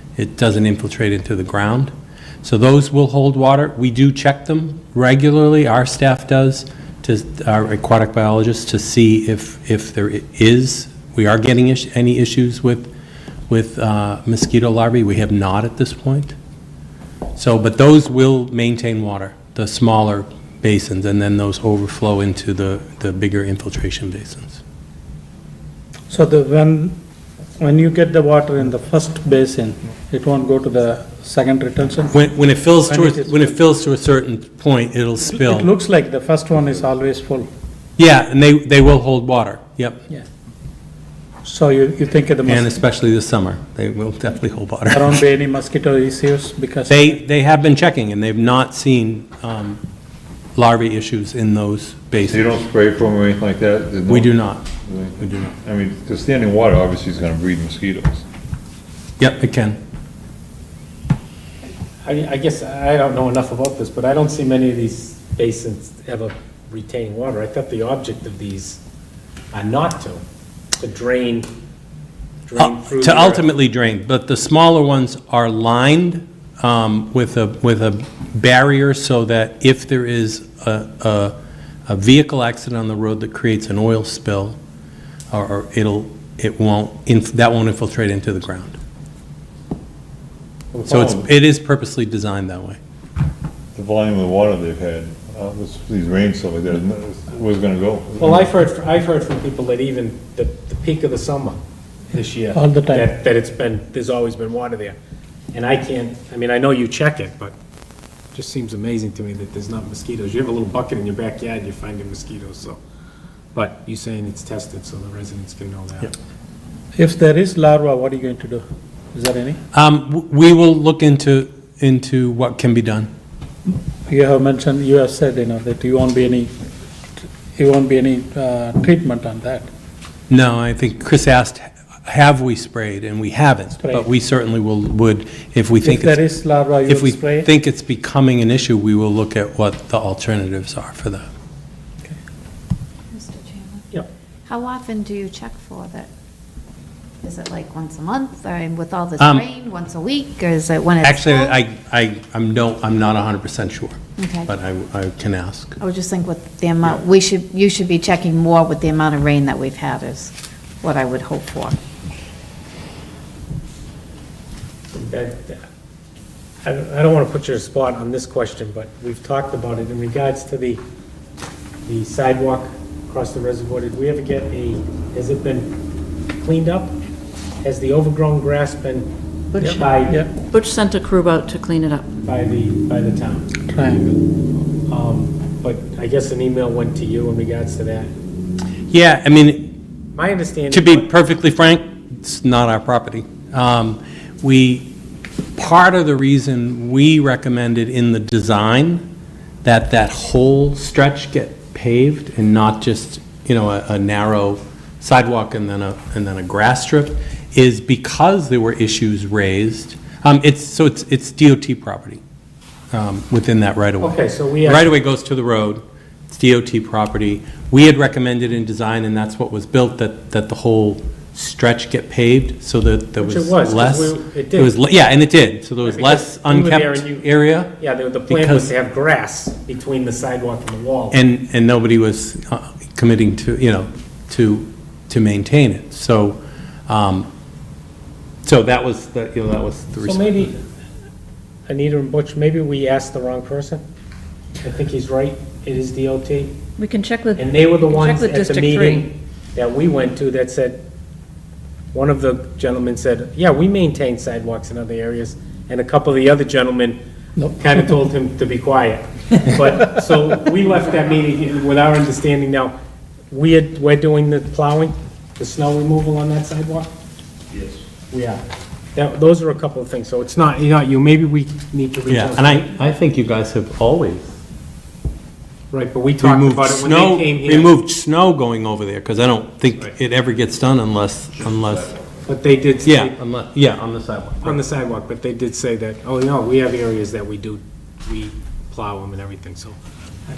it doesn't infiltrate into the ground. So those will hold water. We do check them regularly, our staff does, to our aquatic biologists, to see if, if there is, we are getting is- any issues with, with uh, mosquito larvae. We have not at this point. So, but those will maintain water, the smaller basins, and then those overflow into the, the bigger infiltration basins. So the, when, when you get the water in the first basin, it won't go to the second retention? When, when it fills When to, it a- is- when it fills to a certain point, it'll spill. It looks like the first one is always full, Yeah, and they, they will hold water, yep. yeah. So you, you think the And mosquito, especially this summer, they will definitely hold there water. won't be any mosquito issues because? They, they have been checking, and they've not seen um, larvae issues in those So you basins. don't spray for them or anything like that? There's We no- do not, we do not. I mean, the standing water obviously is gonna breed mosquitoes. Yep, it can. I mean, I guess, I don't know enough about this, but I don't see many of these basins ever retain water. I thought the object of these are not to, to drain, drain through. Uh, To the earth. ultimately drain, but the smaller ones are lined um, with a, with a barrier so that if there is a, a, a vehicle accident on the road that creates an oil spill, or- or it'll, it won't, inf- that won't infiltrate into the ground. So it's, Oh. it is purposely designed that way. The volume of water they've had, uh, this, these rains, stuff like that, where's it gonna go? Well, I've heard, I've heard from people that even the, the peak of the summer this year. All the time. That, that it's been, there's always been water there. And I can't, I mean, I know you check it, but it just seems amazing to me that there's not mosquitoes. You have a little bucket in your backyard, you're finding mosquitoes, so. But you're saying it's tested, so the residents can know that. If there is larva, what are you going to do? Is there any? Um, w- We will look into, into what can be done. You have mentioned, you have said, you know, that you won't be any, you won't be any, uh, treatment on that. No, I think Chris asked, have we sprayed, and we haven't, but Sprayed. we certainly will, would, if we think If it's... there is larva, you If will we spray it? think it's becoming an issue, we will look at what the alternatives are for that. Mr. Chairman? Yep. How often do you check for that? Is it like once a month, or with all this Um, rain, once a week, or is it when it's Actually, full? I, I, I'm no, I'm not 100% sure, Okay, but I, I can ask. I would just think with the amount, we should, you should be checking more with the amount of rain that we've had is what I would hope for. That, I don't- I don't want to put you on the spot on this question, but we've talked about it in regards to the, the sidewalk across the reservoir. Did we ever get a, has it been cleaned up? Has the overgrown grass been Butch- by, Yeah, Butch sent a crew out to clean it up. by the, by the town? triangle. Um, But I guess an email went to you in regards to that. Yeah, I mean, My understanding. to be perfectly frank, it's not our property. Um, We, part of the reason we recommended in the design that that whole stretch get paved and not just, you know, a, a narrow sidewalk and then a, and then a grass strip, is because there were issues raised. Um, it's, so it's, it's DOT property, um, within that right of way. Okay, so we. The Right-of-way goes to the road, it's DOT property. We had recommended in design, and that's what was built, that, that the whole stretch get paved, so that there Which was it was, 'cause less. we- it was did. le- Yeah, and it did, so there was Right, because less we were there unkept and you- area, Yeah, the the plan Because- was to have grass between the sidewalk and the wall. and, and nobody was uh, committing to, you know, to, to maintain it. So, um, so that was, the you know, that was the So response. maybe, Anita and Butch, maybe we asked the wrong person. I think he's right, it is DOT. We can check with. And they were the we can ones check with at the District Three. meeting that we went to that said, one of the gentlemen said, yeah, we maintain sidewalks in other areas, and a couple of the other gentlemen kind of told him to be quiet. But, so we left that meeting with our understanding now, we had, we're doing the plowing, the snow removal on that sidewalk? Yes. We are. That, those are a couple of things, so it's not, you know, you, maybe we need to reach out. Yeah, and I, I think you guys have always Right, but we talked removed about it when snow, they came here. removed snow going over there, because I don't Right. think it ever gets done unless, unless, But they did. say- yeah, unless, yeah, on the sidewalk. on the sidewalk, but they did say that, oh, no, we have areas that we do, we plow them and everything, so